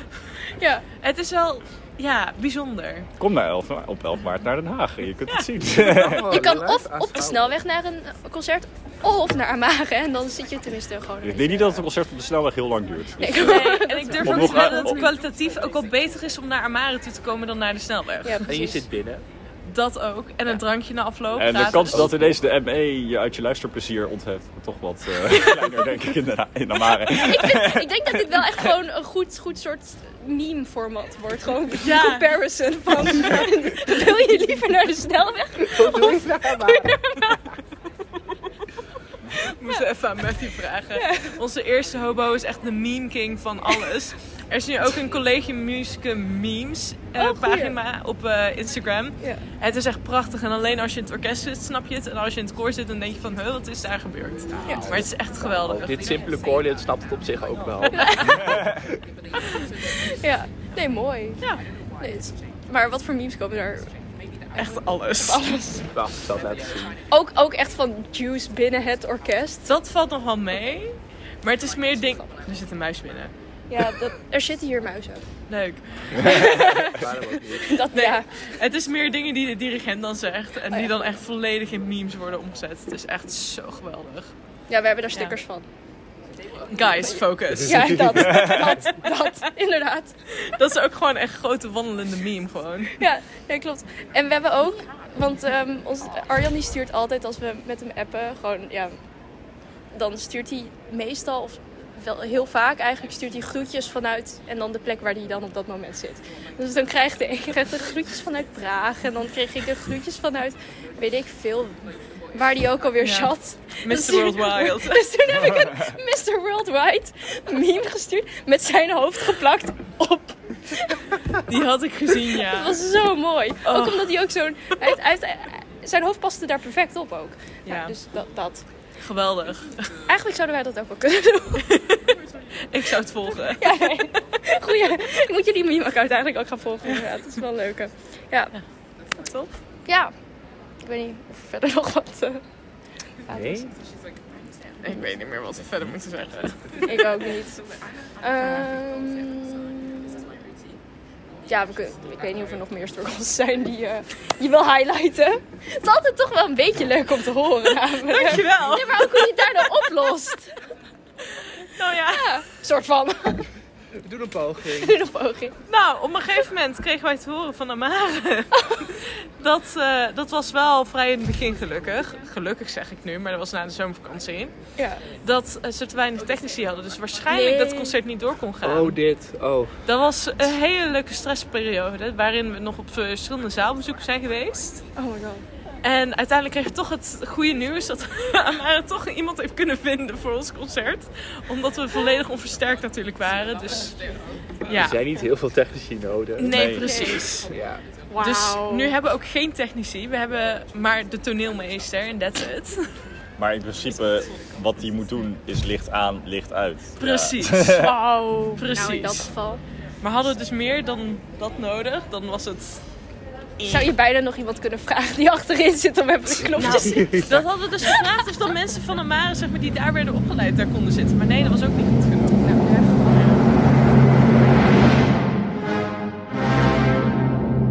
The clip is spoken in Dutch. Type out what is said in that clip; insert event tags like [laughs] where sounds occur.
ja. Het is wel, ja, bijzonder. [laughs] Kom naar 11, ma- op 11 maart naar Den Haag. Je kunt het zien. [laughs] Oh, Je kan Live of op de aanschouwen. snelweg naar een concert of naar Amare. En dan zit je tenminste gewoon. ik denk niet dat het concert op de snelweg heel lang duurt. Nee, En ik durf Om ook nog te wedden aan- dat het om- kwalitatief ook wel beter is om naar Amare toe te komen dan naar de snelweg. ja, En je precies. zit binnen. [laughs] Dat ook. En een drankje na afloop. En de gratis. kans dat ineens de ME je uit je luisterplezier onthebt, wordt toch wat eh, [laughs] kleiner, denk ik, in, de, in Amare. Ik, vind- ik denk dat dit wel echt gewoon een goed, goed soort meme-format wordt. Gewoon Ja. een comparison [laughs] van... wil je liever naar de snelweg? Oh, Ik moest even aan Matthew vragen. Onze eerste hobo is echt de meme king van alles. Er is nu ook een college Musica Memes eh, Oh, goeie. pagina op eh, Instagram. Ja. Het is echt prachtig. En alleen als je in het orkest zit, snap je het. En als je in het koor zit, dan denk je van, huh, wat is daar gebeurd? Maar het is echt geweldig. Dit simpele koorlid snapt het op zich ook [laughs] wel. Ja. Nee, mooi. Ja. Nee, het is- maar wat voor memes komen daar? Echt alles. Wacht, ik zal het laten zien. Ook, ook echt van juice binnen het orkest. Dat valt nog wel mee. Maar het is meer ding... Er zit een muis binnen. Ja, dat, er zitten hier muizen. Leuk. Waarom ook niet? Dat, ja. Het is meer dingen die de dirigent dan zegt. En Oh die dan echt volledig in memes worden omgezet. Het is echt zo geweldig. ja, we hebben daar stickers van. Guys, focus. Ja, dat. Dat, dat. Inderdaad. Dat is ook gewoon echt grote wandelende meme gewoon. Ja, ja, klopt. En we hebben ook, want ehm, ons, Arjan die stuurt altijd als we met hem appen, gewoon ja, dan stuurt hij meestal of wel heel vaak eigenlijk stuurt hij groetjes vanuit en dan de plek waar hij dan op dat moment zit. Dus dan krijgt de een krijgt de groetjes vanuit Praag en dan kreeg ik de groetjes vanuit weet ik veel waar die ook alweer Ja. zat. Dus Mr. toen- Worldwide. [laughs] Dus toen heb ik een Mr. Worldwide meme gestuurd met zijn hoofd geplakt op Die had ik gezien, ja. dat was zo mooi. Ook omdat hij ook zo'n. Hij heeft, hij heeft- zijn hoofd paste daar perfect op ook. Ja. Ja. dus dat, dat. Geweldig. Eigenlijk zouden wij dat ook wel kunnen doen. Ik zou het volgen. Ja, nee. [laughs] Goeie. Ik moet jullie meme-account eigenlijk ook gaan volgen. Inderdaad. Dat is wel een leuke. Ja. Top. ja. Ik weet niet of er verder nog wat. eh, aan te Nee? zeggen Ik weet niet meer wat we verder moeten zeggen. [laughs] is. Ik ook niet. Ehm, ja, we kunnen, ik weet niet of er nog meer struggles zijn die eh, je wil highlighten. Het is altijd toch wel een beetje leuk om te horen. namelijk. Dankjewel. Nee, maar ook hoe je het daar nou oplost. Nou ja. soort van. We doen een [laughs] poging. Doe nog poging. Nou, op een gegeven moment kregen wij te horen van Amare. [laughs] dat, eh, dat was wel vrij in het begin gelukkig. Gelukkig zeg ik nu, maar dat was na de zomervakantie. Ja. Dat eh, ze te weinig technici hadden. Dus waarschijnlijk dat het Nee. concert niet door kon gaan. Oh, dit. Oh. Dat was een hele leuke stressperiode. Waarin we nog op verschillende zaalbezoeken zijn geweest. Oh my god. En uiteindelijk kreeg ik toch het goede nieuws dat [laughs] Amara toch iemand heeft kunnen vinden voor ons concert. Omdat we volledig onversterkt natuurlijk waren. Dus ja. Er zijn niet heel veel technici nodig. Nee, Nee. precies. Ja. Dus nu hebben we ook geen technici. We hebben maar de toneelmeester en that's it. Maar in principe, wat die moet doen is licht aan, licht uit. Ja. Precies. Wow. Nou, in Precies. dat geval. Maar hadden we dus meer dan dat nodig, dan was het... Zou je bijna nog iemand kunnen vragen die achterin zit om even de knopjes te zien? Dat hadden we dus gevraagd of dan mensen van Amara, zeg maar, die daar werden opgeleid, daar konden zitten. Maar nee, dat was ook niet goed genoeg.